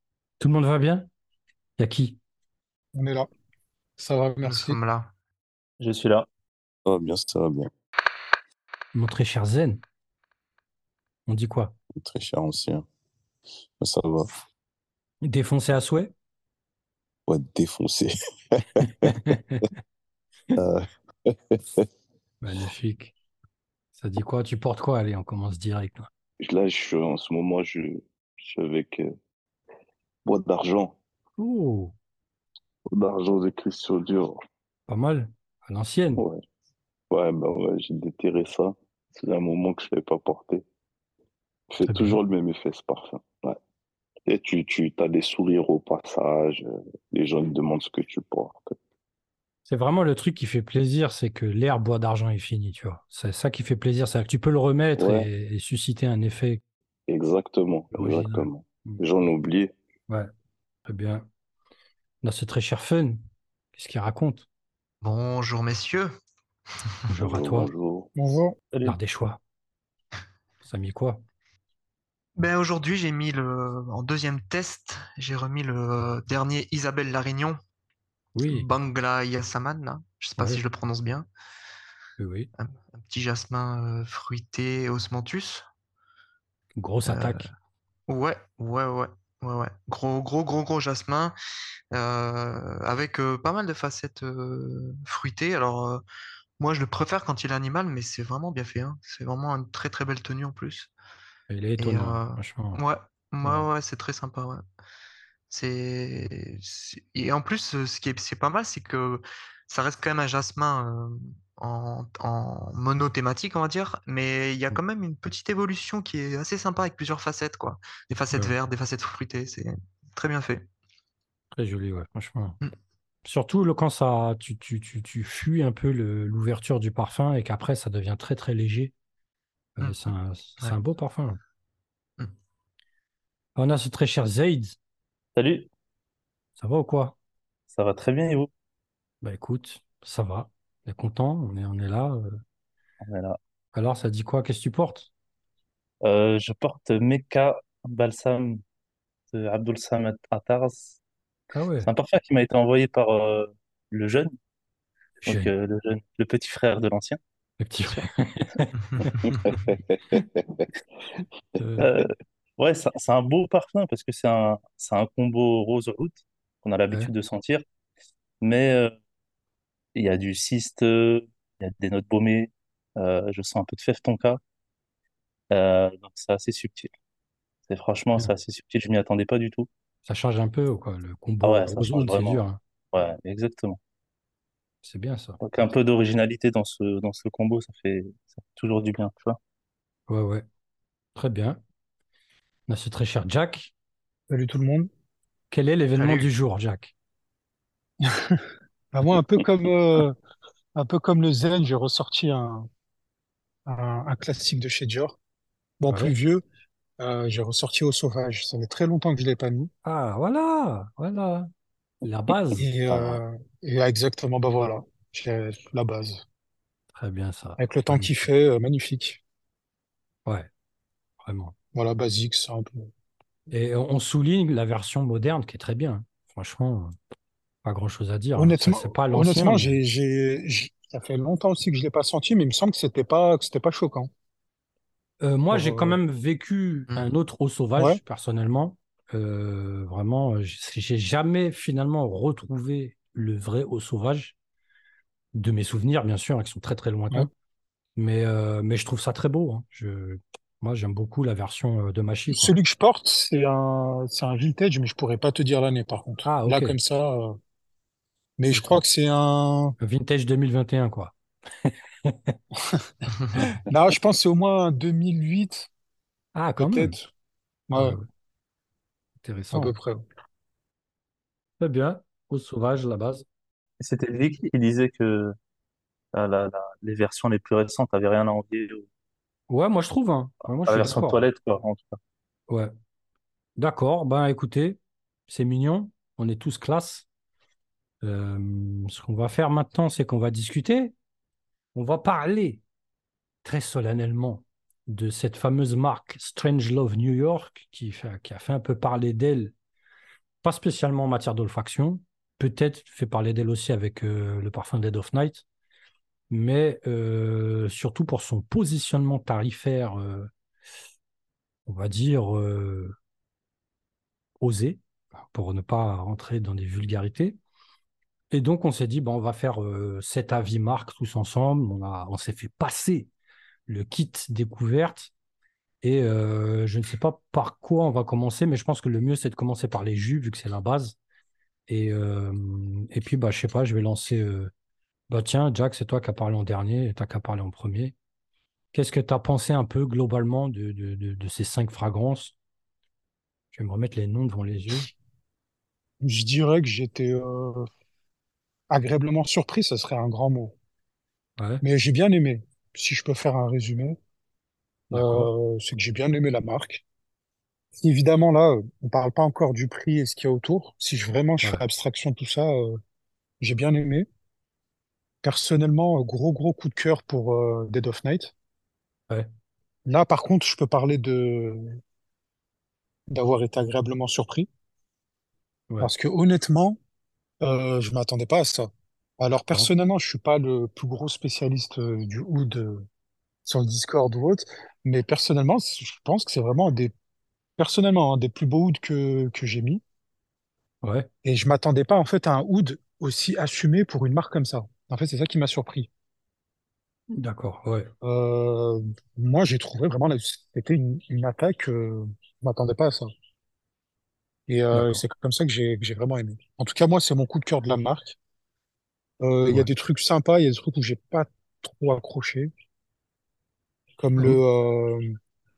Tout le monde va bien? Y a qui? On est là. Ça va, Nous merci. sommes là. Je suis là. Ça va bien, ça va bien. Mon très cher Zen. On dit quoi? Très cher ancien. Mais Ça va. Défoncé à souhait? Ouais, défoncé. Euh, Magnifique. Ça dit quoi? Tu portes quoi? Allez, on commence direct. là. Là, je suis, en ce moment, je, je suis avec euh, boîte d'argent. Oh, Boîte d'argent de Christian Dior. pas mal. À l'ancienne. Ouais. Ouais, bah ouais, j'ai déterré ça. C'est un moment que je l'avais pas porté. Fait bien. toujours le même effet, ce parfum. Ouais. Et tu, tu as des sourires au passage. euh, Les gens te demandent ce que tu portes. C'est vraiment le truc qui fait plaisir, c'est que l'air bois d'argent est fini, tu vois. C'est ça qui fait plaisir, c'est que tu peux le remettre Ouais. et, et susciter un effet. Exactement, exactement. Mm. Les gens oublié. Ouais, très bien. Là, c'est très cher Fun. Qu'est-ce qu'il raconte? Bonjour messieurs. Bonjour à Bonjour, toi. bonjour. Bonjour. L'art des choix. Ça a mis quoi? Ben aujourd'hui j'ai mis le en deuxième test, j'ai remis le dernier Isabelle Larignon, Oui, Bangla Yasaman là. Je sais pas Ouais. si je le prononce bien. oui, oui. Un, un petit jasmin euh, fruité osmanthus. Grosse Euh, attaque. Ouais, ouais, ouais, ouais, ouais. Gros, gros, gros, gros jasmin euh, avec euh, pas mal de facettes euh, fruitées. Alors moi je le préfère quand il est animal, mais c'est vraiment bien fait. hein. C'est vraiment une très très belle tenue en plus. Il est Et étonnant, euh, franchement. ouais, ouais, Ouais. ouais, c'est très sympa, ouais. C'est et en plus ce qui est c'est pas mal, c'est que ça reste quand même un jasmin en, en monothématique, on va dire, mais il y a quand même une petite évolution qui est assez sympa avec plusieurs facettes, quoi. Des facettes Ouais. vertes, des facettes fruitées, c'est très bien fait. Très joli, ouais, franchement. Mm. Surtout le, quand ça, tu, tu, tu, tu fuis un peu l'ouverture du parfum et qu'après ça devient très très léger. Euh, Mm. c'est un, c'est Ouais. un beau parfum. Mm. On a ce très cher Zaid. Salut. Ça va ou quoi? Ça va très bien et vous? Bah écoute, ça va. On est content, on est, on est là. euh. On est là. Alors, ça dit quoi? Qu'est-ce que tu portes? Euh, je porte Mecca Balsam de Abdul Samad Attars. Ah ouais, C'est un parfum qui m'a été envoyé par euh, le jeune, donc euh, le jeune, le petit frère de l'ancien. le petit frère. Ouais, c'est un beau parfum parce que c'est un, un combo rose oud qu'on a l'habitude ouais. de sentir, mais il y a du cyste, il y a des notes baumées, euh, je sens un peu de fève tonka, euh, donc c'est assez subtil. C'est franchement, c'est assez subtil, je m'y attendais pas du tout. Ça change un peu ou quoi? Le Ah combo ouais, ça change vraiment. dur. hein. Ouais, exactement. C'est bien ça. Donc un peu d'originalité dans ce, dans ce combo, ça fait, ça fait toujours du bien, tu vois. Ouais, ouais. Très bien. On a ce très cher Jack. Salut tout le monde. Quel est l'événement Salut. du jour, Jack? Bah, moi, un peu comme, euh, un peu comme le Zen, j'ai ressorti un, un, un classique de chez Dior. Bon, plus Ouais? vieux, euh, j'ai ressorti Au Sauvage. Ça fait très longtemps que je l'ai pas mis. Ah, voilà, voilà. La base. Et, Pas mal. euh, et exactement, bah voilà, j'ai la base. Très bien ça. Avec le temps qu'il Magnifique. fait, euh, magnifique. Ouais, vraiment. Voilà, basique, simple. Et on on souligne la version moderne qui est très bien. Franchement, pas grand-chose à dire. hein. Ça, Honnêtement, pas l'ancien, honnêtement, mais ça fait longtemps aussi que je l'ai pas senti, mais il me semble que c'était pas, que c'était pas choquant. Euh, moi, j'ai quand euh, même vécu Mm. un autre eau ouais, sauvage, personnellement. Euh, vraiment, j'ai jamais finalement retrouvé le vrai eau sauvage de mes souvenirs, bien sûr, hein, qui sont très très ouais. lointains. Mais, euh, mais je trouve ça très beau. hein. Je, moi, j'aime beaucoup la version de Machi, quoi. Celui que je porte, c'est un, c'est un vintage, mais je pourrais pas te dire l'année par contre. Ah, Là, ok. comme ça, euh, mais je crois que c'est un, Vintage 2021, quoi. là, je pense que c'est au moins un 2008, Ah, quand même. peut-être. Ouais, Ouais, ouais. à Intéressant. peu près. Très bien. Eau sauvage, la base. C'était Vicky qui disait que la, la- la- les versions les plus récentes avaient rien à envier au- Ouais, moi, je trouve. Hein. Ouais, moi, je à la version toilette, quoi, en tout cas. Ouais. D'accord. Ben, écoutez, c'est mignon. On est tous classe. Euh, ce qu'on va faire maintenant, c'est qu'on va discuter. On va parler très solennellement de cette fameuse marque Strange Love New York qui, a fait un peu parler d'elle pas spécialement en matière d'olfaction. Peut-être fait parler d'elle aussi avec euh, le parfum Dead of Night, mais euh, surtout pour son positionnement tarifaire, on va dire osé, pour ne pas rentrer dans des vulgarités. Et donc, on s'est dit, on va faire euh, cet avis marque tous ensemble. On, on s'est fait passer le kit découverte. Et euh, je ne sais pas par quoi on va commencer, mais je pense que le mieux, c'est de commencer par les jus, vu que c'est la base. Et, euh, et puis, bah, je sais pas, je vais lancer. euh, Bah, tiens, Jack, c'est toi qui as parlé en dernier, et t'as qu'à parler en premier. Qu'est-ce que tu as pensé un peu globalement de, de, de, ces cinq fragrances? Je vais me remettre les noms devant les yeux. Je dirais que j'étais euh, agréablement surpris, ça serait un grand mot. Ouais, Mais j'ai bien aimé. Si je peux faire un résumé, euh, c'est que j'ai bien aimé la marque. Évidemment, là, on parle pas encore du prix et ce qu'il y a autour. Si je, vraiment je Ouais, fais abstraction de tout ça, euh, j'ai bien aimé. Personnellement, gros gros coup de cœur pour euh, Dead of Night. ouais, Là, par contre, je peux parler de d'avoir été agréablement surpris ouais, parce que honnêtement, euh, je m'attendais pas à ça. Alors d'accord. personnellement, je suis pas le plus gros spécialiste euh, du oud euh, sur le Discord ou autre, mais personnellement, c- je pense que c'est vraiment un des personnellement un des plus beaux ouds que que j'ai mis Ouais, et je m'attendais pas en fait à un oud aussi assumé pour une marque comme ça. En fait, c'est ça qui m'a surpris. d'accord. Ouais, Euh, moi, j'ai trouvé vraiment là, c'était une, une attaque. Euh, je m'attendais pas à ça. Et euh, d'accord. c'est comme ça que j'ai que j'ai vraiment aimé. En tout cas, moi, c'est mon coup de cœur de la marque. Euh, Il y a Ouais. des trucs sympas, il y a des trucs où j'ai pas trop accroché, comme le Comme euh,